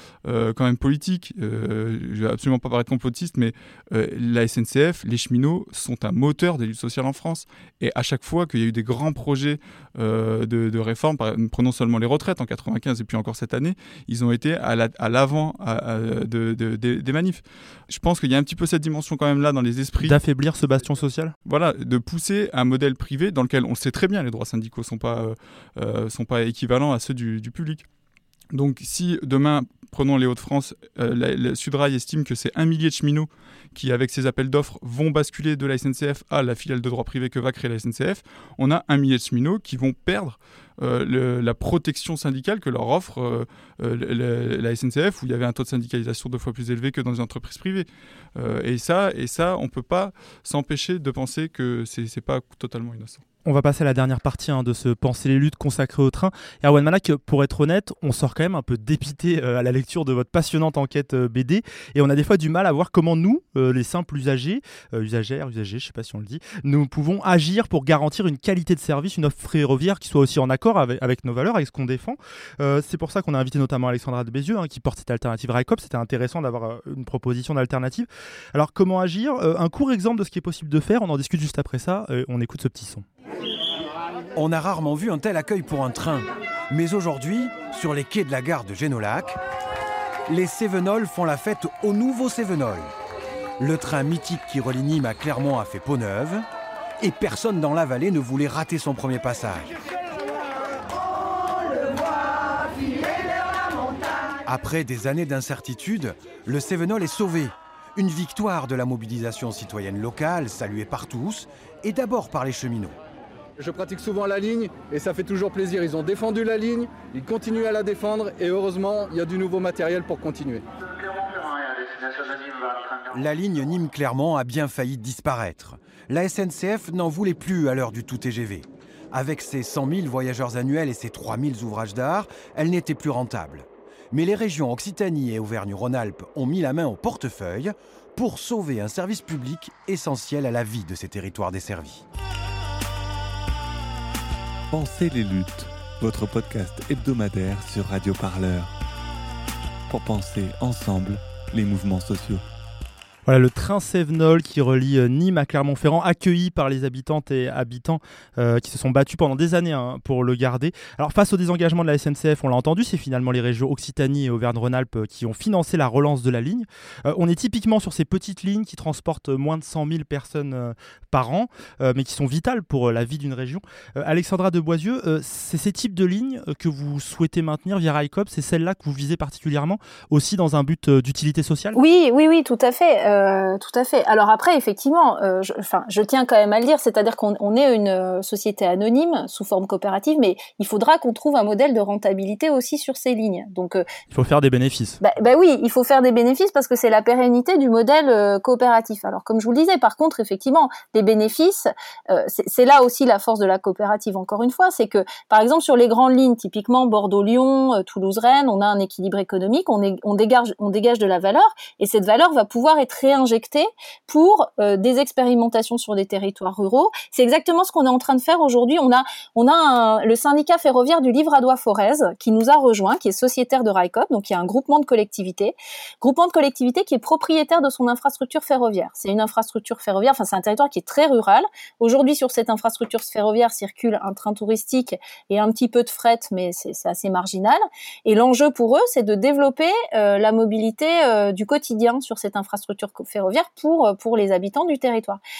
quand même politique, je ne vais absolument pas paraître complotiste, mais la SNCF, les cheminots sont un moteur des luttes sociales en France. Et à chaque fois qu'il y a eu des grands projets de, de, réforme, prenons seulement les retraites en 95 et puis encore cette année, ils ont été à l'avant de, des manifs. Je pense qu'il y a un petit peu cette dimension quand même là dans les esprits. D'affaiblir ce bastion social? Voilà, de pousser un modèle privé dans lequel on sait très bien les droits syndicaux sont pas euh, euh, sont pas équivalents à ceux du, public. Donc si demain, prenons les Hauts-de-France, euh, Sudrail estime que c'est un millier de cheminots qui, avec ces appels d'offres, vont basculer de la SNCF à la filiale de droit privé que va créer la SNCF, on a un millier de cheminots qui vont perdre euh, la protection syndicale que leur offre euh, la SNCF, où il y avait un taux de syndicalisation deux fois plus élevé que dans les entreprises privées. et, ça, et ça, on ne peut pas s'empêcher de penser que ce n'est pas totalement innocent. On va passer à la dernière partie hein, de ce Penser les luttes consacré au train. Erwan Malak, pour être honnête, on sort quand même un peu dépité à la lecture de votre passionnante enquête BD et on a des fois du mal à voir comment nous, les simples usagers, usagères, usagers, je sais pas si on le dit, nous pouvons agir pour garantir une qualité de service, une offre ferroviaire qui soit aussi en accord avec, nos valeurs, avec ce qu'on défend. Euh, c'est pour ça qu'on a invité notamment Alexandra de Bézieux, hein, qui porte cette alternative RICOP. C'était intéressant d'avoir euh, une proposition d'alternative. Alors, comment agir? Euh, Un court exemple de ce qui est possible de faire. On en discute juste après ça. on écoute ce petit son. On a rarement vu un tel accueil pour un train. Mais aujourd'hui, sur les quais de la gare de Génolac, les Cévenols font la fête au nouveau Cévenol. Le train mythique qui relie Nîmes à Clermont a fait peau neuve et personne dans la vallée ne voulait rater son premier passage. Après des années d'incertitude, le Cévenol est sauvé. Une victoire de la mobilisation citoyenne locale, saluée par tous, et d'abord par les cheminots. Je pratique souvent la ligne et ça fait toujours plaisir. Ils ont défendu la ligne, ils continuent à la défendre et heureusement, il y a du nouveau matériel pour continuer. La ligne Nîmes-Clermont a bien failli disparaître. La SNCF n'en voulait plus à l'heure du tout TGV. Avec ses 100 000 voyageurs annuels et ses 3 000 ouvrages d'art, elle n'était plus rentable mais les régions Occitanie et Auvergne-Rhône-Alpes ont mis la main au portefeuille pour sauver un service public essentiel à la vie de ces territoires desservis. Pensez les luttes, votre podcast hebdomadaire sur Radio Parleur. Pour penser ensemble les mouvements sociaux. Le train Sévenol qui relie euh, Nîmes à Clermont-Ferrand, accueilli par les habitantes et habitants euh, qui se sont battus pendant des années hein, pour le garder. Alors face au désengagement de la SNCF, on l'a entendu, c'est finalement les régions Occitanie et Auvergne-Rhône-Alpes euh, qui ont financé la relance de la ligne. on est typiquement sur ces petites lignes qui transportent moins de 100 000 personnes par an, mais qui sont vitales pour la vie d'une région. Alexandra de Boisieux, c'est ces types de lignes que vous souhaitez maintenir via RICOP, c'est celle-là que vous visez particulièrement, aussi dans un but d'utilité sociale? Oui, oui, oui, tout à fait. Euh, tout à fait. Alors après, effectivement, euh, je, enfin, je tiens quand même à le dire, c'est-à-dire qu'on est une euh, société anonyme sous forme coopérative, mais il faudra qu'on trouve un modèle de rentabilité aussi sur ces lignes. Donc, il faut faire des bénéfices. Bah, bah, oui, il faut faire des bénéfices parce que c'est la pérennité du modèle coopératif. Alors, comme je vous le disais, par contre, effectivement, les bénéfices, c'est là aussi la force de la coopérative. Encore une fois, c'est que, par exemple, sur les grandes lignes, typiquement Bordeaux-Lyon, Toulouse-Rennes, on a un équilibre économique, on, est, on dégage, on dégage de la valeur, et cette valeur va pouvoir être réinjecté pour euh, des expérimentations sur des territoires ruraux. C'est exactement ce qu'on est en train de faire aujourd'hui. On a, on a le syndicat ferroviaire du Livradois Forez qui nous a rejoint, qui est sociétaire de RICOP, donc il y a un groupement de collectivités, groupement de collectivités qui est propriétaire de son infrastructure ferroviaire. C'est une infrastructure ferroviaire, enfin c'est un territoire qui est très rural. Aujourd'hui sur cette infrastructure ferroviaire circule un train touristique et un petit peu de fret, mais c'est assez marginal. Et l'enjeu pour eux, c'est de développer euh, la mobilité euh, du quotidien sur cette infrastructure ferroviaire pour, euh, pour les habitants du territoire.